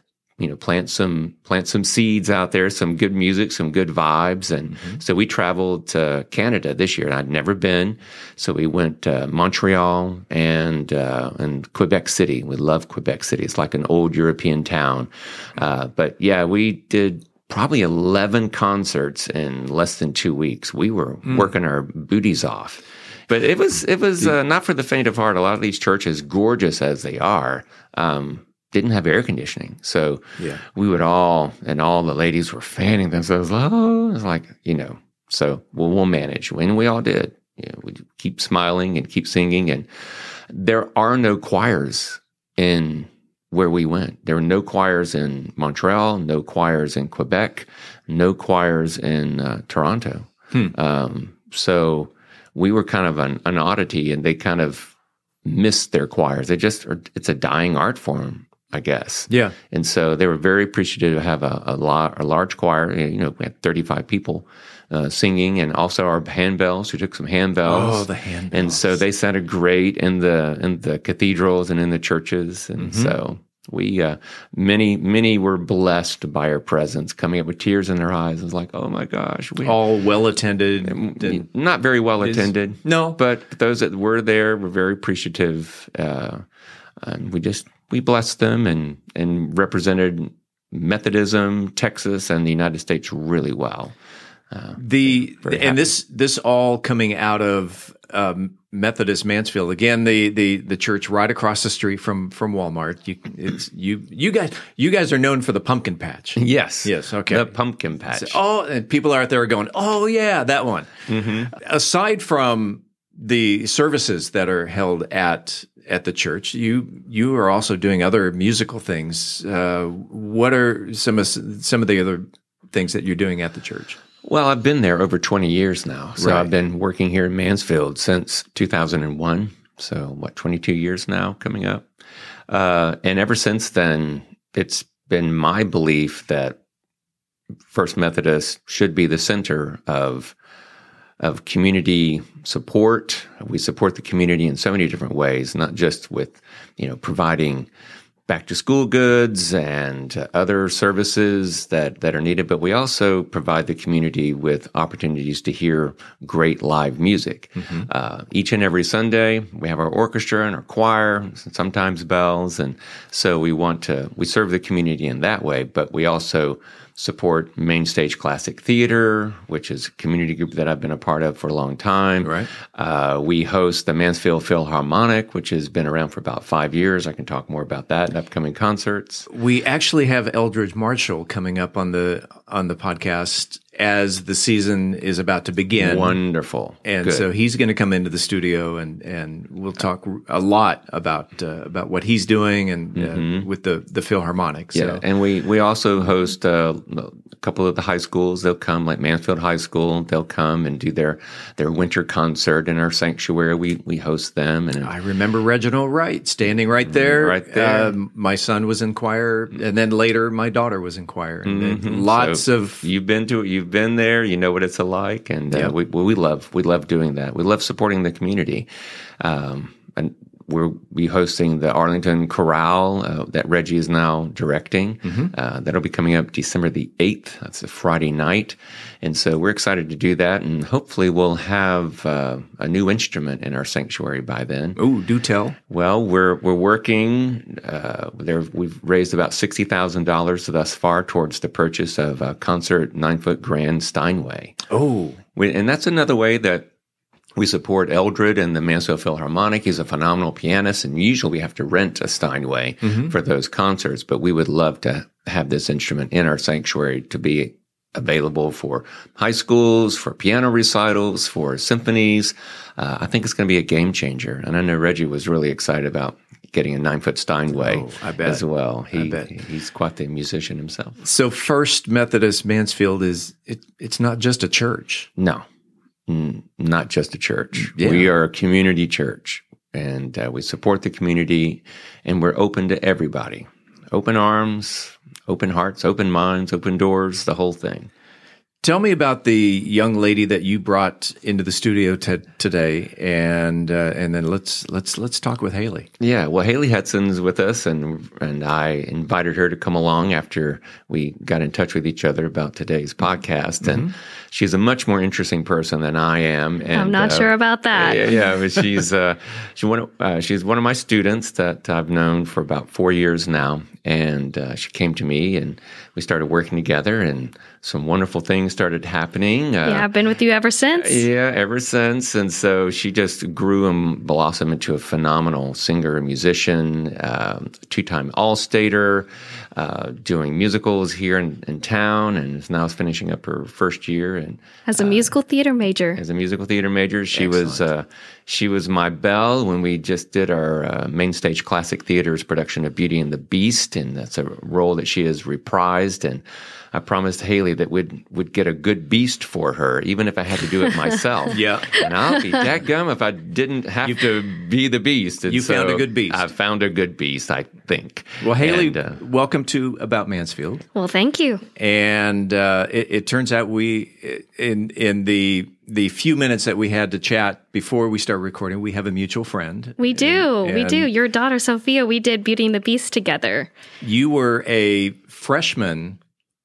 you know plant some plant some seeds out there some good music some good vibes. And so we traveled to canada this year. And i'd never been. So we went to montreal and uh, and quebec city. We love quebec city. It's like an old european town. Uh, but yeah we did probably 11 concerts in less than two weeks. We were Mm. working our booties off. But it was it was uh, not for the faint of heart. A lot of these churches, gorgeous as they are, um, didn't have air conditioning. So Yeah. we would all and all the ladies were fanning themselves. Oh, it's like you know. So we'll, we'll manage, and we all did. You know, we keep smiling and keep singing, and there are no choirs in where we went. There were no choirs in Montreal, no choirs in Quebec, no choirs in uh, Toronto. Hmm. Um, so we were kind of an, an oddity, and they kind of missed their choirs. They just are, it's a dying art form, I guess. Yeah. And so they were very appreciative to have a, a, lot, a large choir. You know, we had 35 people uh, singing, and also our handbells. We took some handbells. Oh, the handbells. And so they sounded great in the in the cathedrals and in the churches. And Mhm. so we uh, many many were blessed by our presence, coming up with tears in their eyes. It was like, oh my gosh, we all well attended. not very well Is- attended. No, but those that were there were very appreciative, uh, and we just we blessed them and and represented Methodism, Texas, and the United States really well. Uh, the and happy. this this all coming out of um, Methodist Mansfield again the the the church right across the street from from Walmart you it's you you guys you guys are known for the pumpkin patch yes yes okay the pumpkin patch. oh and people out there are going oh yeah that one Mm-hmm. aside from the services that are held at at the church you you are also doing other musical things uh, what are some of some of the other things that you're doing at the church Well, I've been there over 20 years now. So Right. I've been working here in Mansfield since 2001. So, what, 22 years now coming up? Uh, and ever since then, it's been my belief that First Methodist should be the center of of community support. We support the community in so many different ways, not just with you know providing back to school goods and other services that, that are needed, but we also provide the community with opportunities to hear great live music. Uh, each and every Sunday, we have our orchestra and our choir, and sometimes bells. And so we want to, we serve the community in that way, but we also support Main Stage Classic Theater, which is a community group that I've been a part of for a long time. Right. Uh, we host the Mansfield Philharmonic, which has been around for about five years. I can talk more about that in upcoming concerts. We actually have Eldred Marshall coming up on the on the podcast as the season is about to begin. Wonderful. And Good. so he's going to come into the studio and and we'll talk a lot about uh, about what he's doing and uh, with the the Philharmonic. So Yeah, and we we also host uh, a couple of the high schools. They'll come, like Mansfield High School. They'll come and do their their winter concert in our sanctuary. We we host them, and I remember Reginald Wright standing right there. Right there. Um, my son was in choir, and then later my daughter was in choir. Mhm. lots So of you've been to it, you've been there, you know what it's like, and uh, Yeah. we we love we love doing that. We love supporting the community, um, we're be hosting the Arlington Chorale uh, that Reggie is now directing. Mm-hmm. Uh, that'll be coming up December the eighth. That's a Friday night, and so we're excited to do that, and hopefully we'll have uh, a new instrument in our sanctuary by then. Oh, do tell. Well, we're we're working. Uh, there, we've raised about sixty thousand dollars thus far towards the purchase of a concert nine foot grand Steinway. Oh, we, and that's another way that we support Eldred and the Mansfield Philharmonic. He's a phenomenal pianist, and usually we have to rent a Steinway Mhm. for those concerts. But we would love to have this instrument in our sanctuary to be available for high schools, for piano recitals, for symphonies. Uh, I think it's going to be a game changer. And I know Reggie was really excited about getting a nine foot Steinway Oh, I bet. as well. He, I bet. He's quite the musician himself. So First Methodist Mansfield is it, it's not just a church. No, not just a church. Yeah. We are a community church, and uh, we support the community, and we're open to everybody. Open arms, open hearts, open minds, open doors, the whole thing. Tell me about the young lady that you brought into the studio t- today, and uh, and then let's let's let's talk with Haley. Yeah, well, Haley Hudson's with us, and and I invited her to come along after we got in touch with each other about today's podcast. And she's a much more interesting person than I am. And, I'm not uh, sure about that. Yeah, yeah but she's uh, she's one of, uh, she's one of my students that I've known for about four years now, and uh, she came to me, and we started working together, and some wonderful things started happening. Uh, yeah, I've been with you ever since. yeah, ever since. And so she just grew and blossomed into a phenomenal singer, and musician, um, two time All Stater, uh, doing musicals here in, in town, and is now finishing up her first year. And As a musical theater major. as a musical theater major, she was uh, she was my belle when we just did our uh, main stage classic theater's production of Beauty and the Beast, and that's a role that she has reprised. And I promised Haley that we'd would get a good beast for her, even if I had to do it myself. Yeah. and I'll be dadgum if I didn't have to be the beast. And You found a good beast. I found a good beast, I think. Well, Haley, And, uh, welcome to About Mansfield. Well, thank you. And uh, it, it turns out we in in the the few minutes that we had to chat before we start recording, we have a mutual friend. We do. we and- do. Your daughter, Sophia, we did Beauty and the Beast together. You were a freshman I